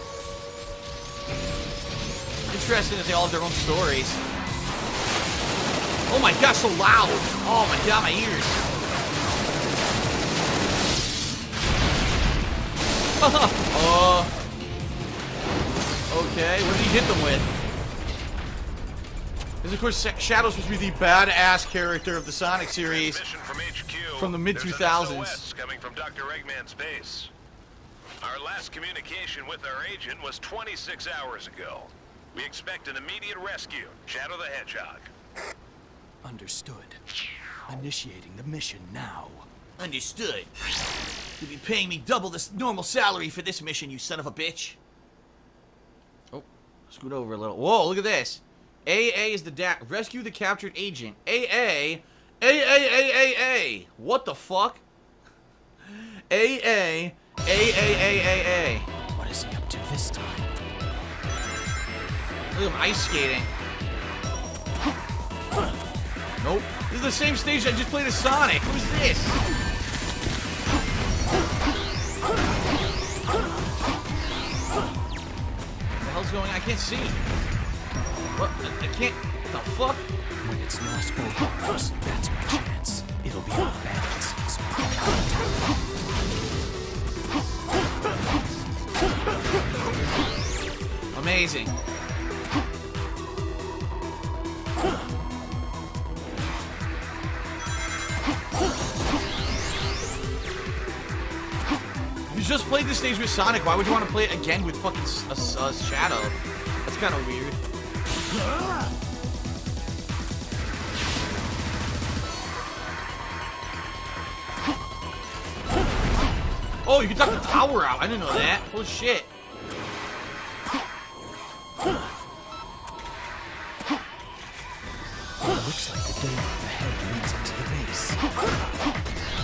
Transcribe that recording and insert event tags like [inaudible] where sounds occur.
Interesting that they all have their own stories. Oh my gosh, so loud! Oh my god, my ears. uh, [laughs] okay, what did he hit them with? Because of course Shadow's supposed to be the badass character of the Sonic series from, HQ. from the mid 2000s. coming from Dr. Eggman's base. Our last communication with our agent was 26 hours ago. We expect an immediate rescue. Shadow the Hedgehog. Understood. Initiating the mission now. Understood. You'll be paying me double this normal salary for this mission, you son of a bitch. Scoot over a little. Whoa, look at this. AA is the da rescue the captured agent. AA, AAAAA. What the fuck? AA, AAAAA. What is he up to this time? Look at him ice skating. Nope. This is the same stage I just played as Sonic. Who's this? Hell's going on? I can't see. What? I, can't. What the fuck? When it's lost both arms, that's my chance. It'll be. So Amazing. Just played this stage with Sonic, why would you want to play it again with fucking a, a Shadow? That's kind of weird. Oh, you can knock the tower out. I didn't know that. Holy shit.